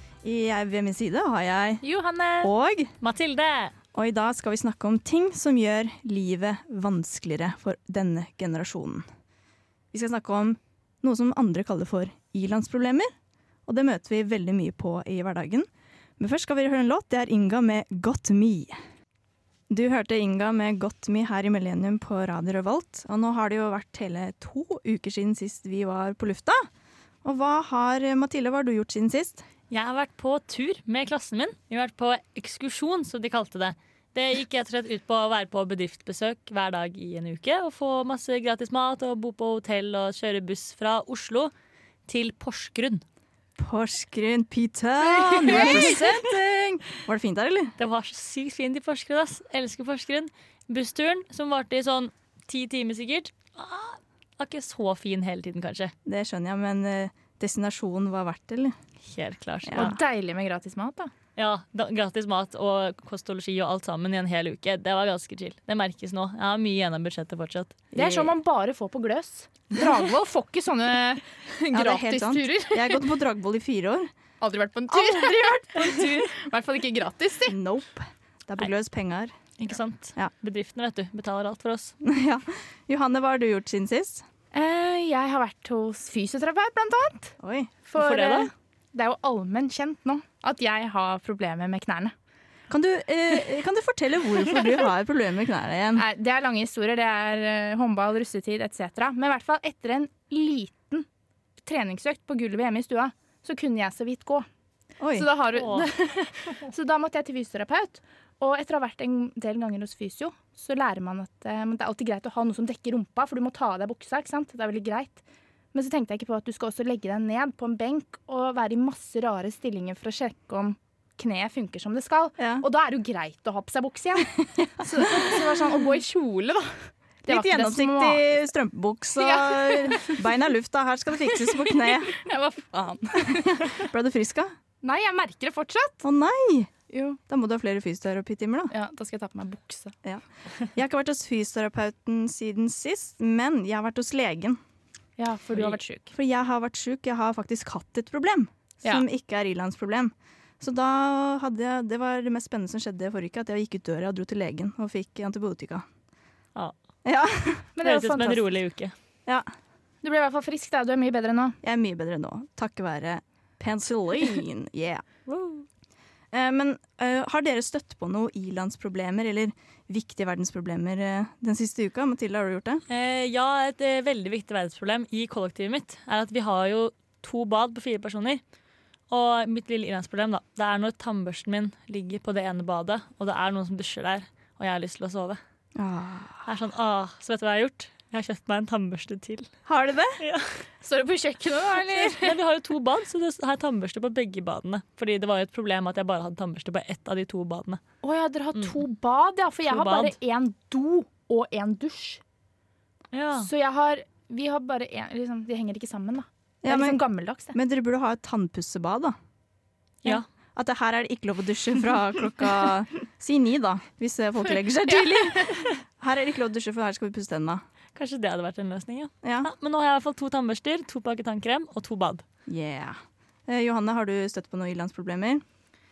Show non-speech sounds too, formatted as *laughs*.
I, eh, ved min side har jeg Johanne. og, Mathilde. og i dag skal vi snakke om ting som gjør livet vanskeligere for denne generasjonen. Vi skal snakke om noe som andre kaller for i-landsproblemer, og det møter vi veldig mye på i hverdagen. Men først skal vi høre en låt. Det er Inga med 'Got Me'. Du hørte Inga med 'Got Me' her i Millennium på Radio Revolt. Og nå har det jo vært hele to uker siden sist vi var på lufta. Og hva har Mathilde, hva har du gjort siden sist? Jeg har vært på tur med klassen min. Vi har vært på ekskursjon, som de kalte det. Det gikk rett og slett ut på å være på bedriftsbesøk hver dag i en uke og få masse gratis mat og bo på hotell og kjøre buss fra Oslo til Porsgrunn. Porsgrunn *laughs* Pyton! Representing! Var det fint der, eller? Det var så sykt fint i Porsgrunn, ass. Elsker Porsgrunn. Bussturen, som varte i sånn ti timer sikkert, ah, var ikke så fin hele tiden, kanskje. Det skjønner jeg, men eh, destinasjonen var verdt det, eller? Helt klart. Ja. Og deilig med gratis mat, da. Ja, da, gratis mat og kost og losji og alt sammen i en hel uke. Det var ganske chill. Det merkes nå. Jeg har mye igjen av budsjettet fortsatt. Det er sånn man bare får på gløs. Dragvoll får ikke *laughs* sånne Ja, det er helt sant. gratisturer. Jeg har gått på Dragvoll i fire år. Aldri vært på en tur. Aldri vært på en *laughs* tur. I hvert fall ikke gratis. Si. Nope. Det er på gløs penger. Ikke sant? Ja. Bedriftene vet du, betaler alt for oss. ja. Johanne, hva har du gjort siden sist? Eh, jeg har vært hos fysioterapeut, blant annet. Oi. Hvorfor det da? eh, Det er jo allmenn kjent nå at jeg har problemer med knærne. Kan du, eh, kan du fortelle hvorfor du har problemer med knærne igjen? Nei, det er lange historier. Det er eh, håndball, russetid etc. Men i hvert fall etter en liten treningsøkt på gulvet hjemme i stua, så kunne jeg så vidt gå. Oi. Så da, har du, Åh, Så da måtte jeg til fysioterapeut. Og etter å ha vært en del ganger hos fysio, så lærer man at eh, det er alltid greit å ha noe som dekker rumpa, for du må ta av deg buksa. ikke sant? Det er veldig greit. Men så tenkte jeg ikke på at du skal også legge deg ned på en benk og være i masse rare stillinger for å sjekke om kneet funker som det skal. Ja. Og da er det jo greit å ha på seg bukse *laughs* igjen. Så, så det var sånn, Å gå i kjole, da. Det Litt var ikke det gjennomsiktig strømpebuks *laughs* og beina i lufta. Her skal det fikses på *laughs* kne. smarte. Jeg var faen. *laughs* Ble du frisk av? Nei, jeg merker det fortsatt. Å nei! Jo. Da må du ha flere fysioterapitimer, da. Ja, Da skal jeg ta på meg bukse. Jeg har ikke vært hos fysioterapeuten siden sist, men jeg har vært hos legen. Ja, for du har vært sjuk. For jeg har vært sjuk. Jeg har faktisk hatt et problem som ikke er Ilans problem. Så da hadde jeg, Det var det mest spennende som skjedde forrige uke, at jeg gikk ut døra og dro til legen og fikk antibiotika. Ja. Ja, Men det er Høres ut jo som en fantastisk. rolig uke. ja. Du ble i hvert fall frisk, da. Du er mye bedre nå. Jeg er mye bedre nå, takket være *laughs* penicillin. Yeah. Eh, Men eh, har dere støtt på noe ilandsproblemer eller viktige verdensproblemer eh, den siste uka? Mathilde, har du gjort det? Eh, ja, et eh, veldig viktig verdensproblem i kollektivet mitt er at vi har jo to bad på fire personer. Og mitt lille ilandsproblem, da, det er når tannbørsten min ligger på det ene badet, og det er noen som dusjer der, og jeg har lyst til å sove. Det er sånn, ah, Så vet du hva jeg har gjort? Jeg har kjøpt meg en tannbørste til. Har du det? Står du på kjøkkenet da, *laughs* eller? Nei, vi har jo to bad, så det har jeg tannbørste på begge badene. Fordi det var jo et problem at jeg bare hadde tannbørste på ett av de to badene. Å ja, dere har to bad, ja. For jeg To har bare bad. én do og én dusj. Ja. Så jeg har Vi har bare én liksom, De henger ikke sammen, da. Det er Ja, men, liksom gammeldags, det. men dere burde ha et tannpussebad, da. ja. At det her er det ikke lov å dusje fra klokka Si ni, da, hvis eh, folk legger seg tidlig. Her er det ikke lov å dusje, for her skal vi pusse tennene. Kanskje det hadde vært en løsning, ja. Ja. ja. Men nå har jeg i hvert fall to tannbørster, to pakker tannkrem og to bad. Yeah. Eh, Johanne, har du støtt på noen ilandsproblemer?